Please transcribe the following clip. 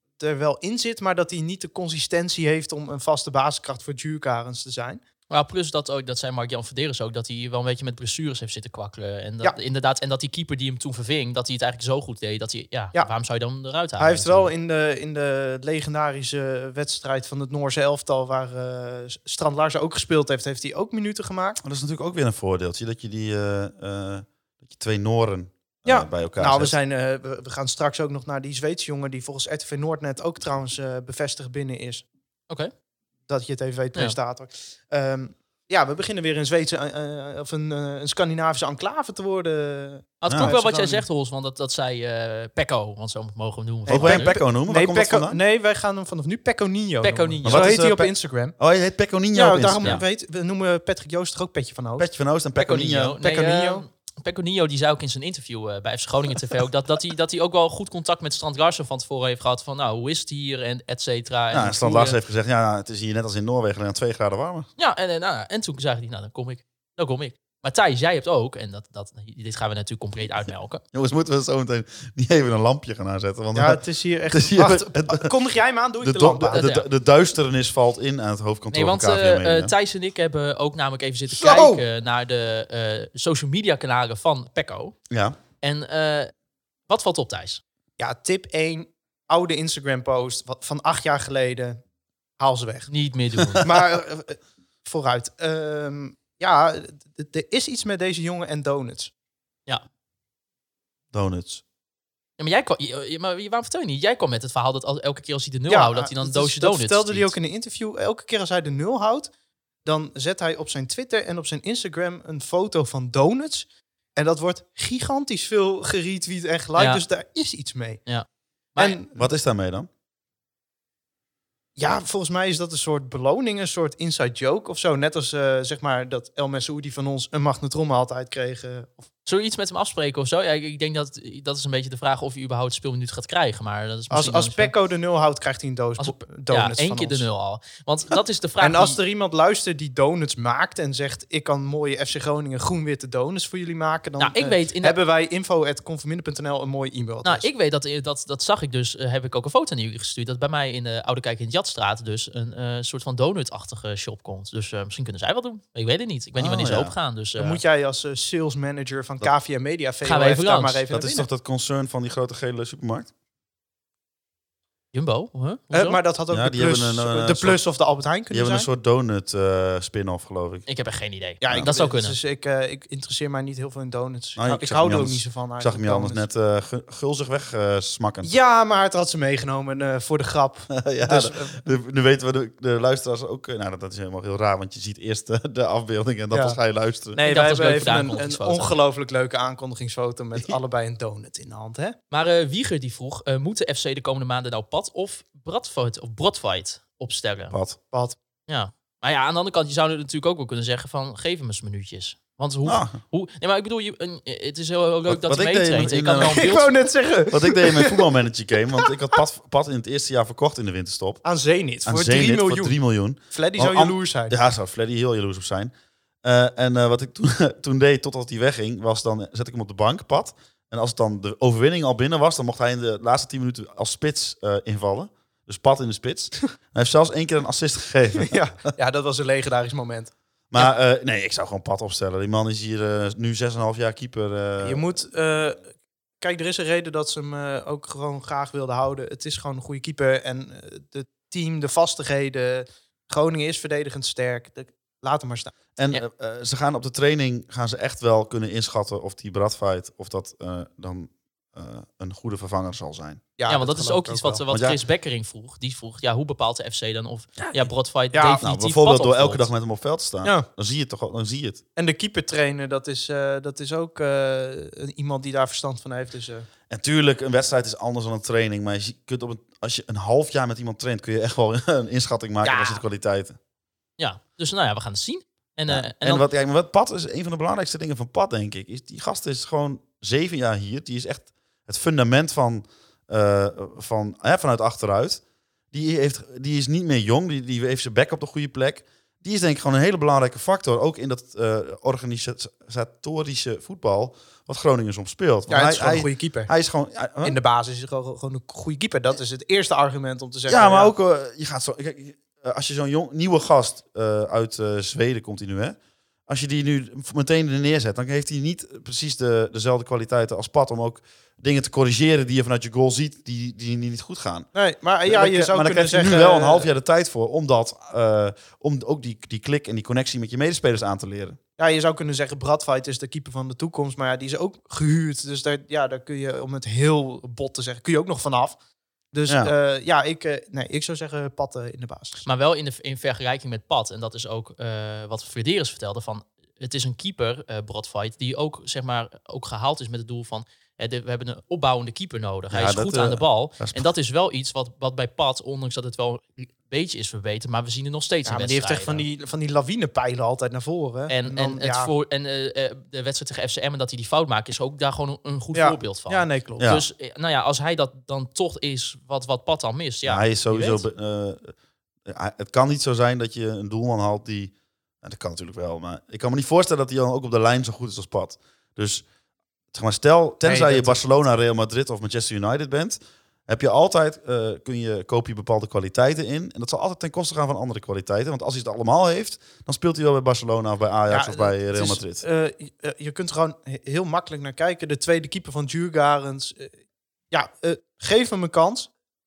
er wel in zit, maar dat hij niet de consistentie heeft om een vaste basiskracht voor Djurkarens te zijn. Maar plus dat ook, dat zei Mark-Jan Verderes ook, dat hij wel een beetje met blessures heeft zitten kwakkelen. En dat, Ja. inderdaad, en dat die keeper die hem toen verving, dat hij het eigenlijk zo goed deed, dat hij, ja, Ja. waarom zou je dan eruit halen? Hij heeft wel natuurlijk? in de, in de legendarische wedstrijd van het Noorse elftal, waar eh Strand Larsen ook gespeeld heeft, heeft hij ook minuten gemaakt. Maar dat is natuurlijk ook weer een voordeeltje. Dat je, die, eh, eh, dat je twee Noren eh, Ja. bij elkaar Nou, we, zet. zijn, eh, we, we gaan straks ook nog naar die Zweedse jongen, die volgens RTV Noord net ook trouwens eh, bevestigd binnen is. Oké. dat je het even weet, presentator. Ja, ja we beginnen weer een Zweedse eh, eh, of een, eh, een Scandinavische enclave te worden. Maar het Ja. klopt wel wat jij Groningen. zegt, Hols, want dat, dat zei eh Pekko, want zo mogen we hem noemen. Ook vanaf wij nu. hem Pecco noemen? Waar Nee, komt dat Pecco, vandaan? nee, wij gaan hem vanaf nu Pecconinho. Pecco noemen. Nino. Maar Zo wat is, heet hij eh, op Pe- Instagram. Oh, je heet Pecco Nino Ja, op daarom Instagram. weet, we noemen Patrick Joost toch ook Petje van Hoofd. Petje van Oost en Pecco Nino. Nee, Pecconino. eh, Pecconino, die zei ook in zijn interview eh, bij FC Groningen TV ook, dat, dat, hij, dat hij ook wel goed contact met Strand Larsen van tevoren heeft gehad. Van nou, hoe is het hier en et cetera. Nou, en en Stan Larsen heeft gezegd, ja, het is hier net als in Noorwegen, alleen twee graden warmer. Ja, en, en, nou, en toen zei hij, nou dan kom ik. Dan kom ik. Maar Thijs, jij hebt ook, en dat, dat, dit gaan we natuurlijk compleet uitmelken. Jongens, moeten we zo meteen niet even een lampje gaan aanzetten? Want Ja, het is hier echt... Het is hier- Wacht, het- kondig jij hem aan, doe ik de, de, lamp eh, do- aan. de, de, de duisternis valt in aan het hoofdkantoor Nee, want van KVM. eh, eh, Thijs en ik hebben ook namelijk even zitten Zo! kijken naar de eh, social media kanalen van Pecco. ja, En eh, wat valt op, Thijs? Ja, tip 1, oude Instagram post wat- van acht jaar geleden. Haal ze weg. Niet meer doen. Maar eh, eh, vooruit. Ehm, ja, d- d- er is iets met deze jongen en donuts. donuts. Ja, maar, jij kwam, je- je- maar waarom vertel je niet? Jij kwam met het verhaal dat al- elke keer als hij de nul houdt, dat hij dan een dat is- doosje dat donuts vertelde hij stiet. ook in een interview. Elke keer als hij de nul houdt, dan zet hij op zijn Twitter en op zijn Instagram een foto van donuts. En dat wordt gigantisch veel geretweet en geliked. Ja. Dus daar is iets mee. Maar- en Wat is daarmee dan? Ja, volgens mij is dat een soort beloning, een soort inside joke of zo. Net als eh, zeg maar dat El Messoudi van ons een magnetronmaaltijd kreeg. eh, of, Zullen we iets met hem afspreken of zo? Ja, ik, ik denk dat dat is een beetje de vraag of hij überhaupt speelminuut gaat krijgen. Maar dat is als misschien als dan zo. Pecco de nul houdt, krijgt hij een doos Als- bo- ja, donuts één van keer ons. de nul al. Want dat is de vraag. En als die- er iemand luistert die donuts maakt en zegt... ik kan mooie FC Groningen groen-witte donuts voor jullie maken... dan Nou, ik eh, weet in de- hebben wij info.conforminder.nl een mooi e-mailadres. nou, ik weet dat, dat, dat zag ik dus. eh, heb ik ook een foto aan jullie gestuurd. Dat bij mij in de Oude Kijk in de Jatstraat dus een eh, soort van donutachtige shop komt. Dus eh, misschien kunnen zij wat doen. Ik weet het niet. Ik weet niet Oh, wanneer ja. ze open gaan. Dus eh, Dan moet jij als eh, sales manager van KVM Media VOF Gaan we even daar langs. maar even Dat naar is toch binnen. dat concern van die grote gele supermarkt? Jumbo? Huh? Eh, Hoezo? maar dat had ook Ja, de, die plus, hebben een, eh, de soort- plus of de Albert Heijn Die kunnen hebben zijn. een soort donut eh, spin-off, geloof ik. Ik heb er geen idee. Nou, Ja, dat zou kunnen. Dus ik, eh, ik interesseer mij niet heel veel in donuts. Nou, ik, ik ik zag hou hem er ook niet niet zo van. Ik zag hem je anders eigenlijk, net eh, gu- gulzig eh, wegsmakken. donuts. Ja, maar het had ze meegenomen eh, voor de grap. ja, dus, d- nu, nu weten we de, de luisteraars ook. eh, nou, dat, dat is helemaal heel raar, want je ziet eerst eh, de afbeelding en dan Ja. pas ga je luisteren. Nee, Ik wij dacht, dat hebben is leuk voor de even een, een aankondigingsfoto. ongelooflijk leuke aankondigingsfoto met allebei een donut in de hand. Hè? Maar eh, Wieger die vroeg, eh, moet de FC de komende maanden nou Pat of Bradfight of Brodfight opstellen? Pat. Wat? Ja. Maar ja, aan de andere kant, je zou natuurlijk ook wel kunnen zeggen van, geef hem eens minuutjes. Want hoe... Ah, hoe nee, maar ik bedoel, je, een- het is heel, heel leuk Wat- dat wat hij ik deed meetraint. met- Ik kan in, wel eh, een Ik beeld... wou net zeggen. wat ik deed in mijn voetbalmanager game, want ik had Pat, Pat in het eerste jaar verkocht in de winterstop. Aan Zenit Aan voor Zenit 3 Voor miljoen. 3 miljoen. Fleddy Want zou an- jaloers zijn. Ja, zou Freddy heel jaloers op zijn. Eh, en eh, wat ik toen, toen deed, totdat hij wegging, was dan eh, zet ik hem op de bank, pad. En als het dan de overwinning al binnen was, dan mocht hij in de laatste 10 minuten als spits eh, invallen. Dus pad in de spits. hij heeft zelfs één keer een assist gegeven. Ja. ja, dat was een legendarisch moment. Maar eh, nee, ik zou gewoon pad opstellen. Die man is hier eh, nu 6,5 jaar keeper. eh, Je moet. eh, kijk, er is een reden dat ze hem eh, ook gewoon graag wilden houden. Het is gewoon een goede keeper. En eh, het team, de vastigheden. Groningen is verdedigend sterk. De- laat hem maar staan. En Ja. eh, eh, ze gaan op de training gaan ze echt wel kunnen inschatten of die Bradfight of dat eh, dan eh, een goede vervanger zal zijn. Ja, want dat is geloof ook ik iets wat, wel. wat Want ja- Chris Beckering vroeg. Die vroeg, ja, hoe bepaalt de FC dan of ja, Brodfight Ja, nou, definitief Nou, Pat bijvoorbeeld door elke opvolgt? dag met hem op veld te staan. Ja. Dan zie je het toch al, dan zie je het. En de keeper trainen, dat is, eh, dat is ook eh, een- iemand die daar verstand van heeft. Dus, eh, En tuurlijk, een wedstrijd is anders dan een training. Maar je zie- kunt op een, als je een half jaar met iemand traint, kun je echt wel een inschatting maken Ja. van zijn kwaliteiten. Ja, dus nou ja, we gaan het zien. En, eh, Ja. en En, dan- wat, kijk, maar wat Pat is een van de belangrijkste dingen van Pat, denk ik. Is, die gast is gewoon zeven jaar hier. Die is echt het fundament van, eh, van hè, vanuit achteruit. Die, heeft, die is niet meer jong. Die, die heeft zijn bek op de goede plek. Die is denk ik gewoon een hele belangrijke factor. Ook in dat eh, organisatorische voetbal. Wat Groningen soms speelt. Want ja, het is hij, gewoon een hij, goede keeper. hij is gewoon. hij- huh? In de basis is het gewoon, gewoon een goede keeper. Dat is het eerste argument om te zeggen. Ja, maar ook eh, je gaat zo. Kijk, eh, als je zo'n jong, nieuwe gast eh, uit eh, Zweden komt, die nu hè. Als je die nu meteen er neerzet, dan heeft hij niet eh, precies de, dezelfde kwaliteiten als Pat om ook dingen te corrigeren die je vanuit je goal ziet die, die niet goed gaan. Nee, maar ja, Maar je dan- zou maar dan krijg je kunnen zeggen... nu wel een half jaar de tijd voor om, dat, eh, om ook die, die klik en die connectie met je medespelers aan te leren. Ja, je zou kunnen zeggen, Bradfight is de keeper van de toekomst. Maar ja, die is ook gehuurd. Dus daar, ja, daar kun je, om het heel bot te zeggen, kun je ook nog vanaf. Dus Ja. ja, ja ik, eh, nee, ik zou zeggen, patten in de basis. Maar wel in, de, in vergelijking met Pat. En dat is ook eh, wat Verderens vertelde. Van, het is een keeper, eh Brodfight, die ook, zeg maar, ook gehaald is met het doel van... eh, de- we hebben een opbouwende keeper nodig. Hij Ja, is dat, goed eh, aan de bal. dat is- En dat is wel iets wat, wat bij Pat, ondanks dat het wel een beetje is verbeterd... maar we zien het nog steeds Ja, in maar die heeft echt van wedstrijden. die, van die lawinepijlen altijd naar voren. En, dan, en, het ja. voor, en eh, eh, de wedstrijd tegen FCM en dat hij die fout maakt... is ook daar gewoon een, een goed Ja. voorbeeld van. Ja, nee, klopt. Ja. Dus eh, nou ja, als hij dat dan toch is wat, wat Pat dan mist... Ja, Ja, hij is wie sowieso. weet. be- eh, hij- het kan niet zo zijn dat je een doelman haalt die. Nou, dat kan natuurlijk wel, maar ik kan me niet voorstellen dat hij dan ook op de lijn zo goed is als Pat. Dus zeg maar, stel, tenzij dat- je Barcelona, Real Madrid of Manchester United bent, heb je altijd eh, kun je koop je bepaalde kwaliteiten in en dat zal altijd ten koste gaan van andere kwaliteiten. Want als hij het allemaal heeft, dan speelt hij wel bij Barcelona of bij Ajax Ja, of bij het Real is, Madrid. eh, je- eh, je kunt er gewoon he- heel makkelijk naar kijken. De tweede keeper van Djurgarens. eh, ja, eh, geef hem een kans.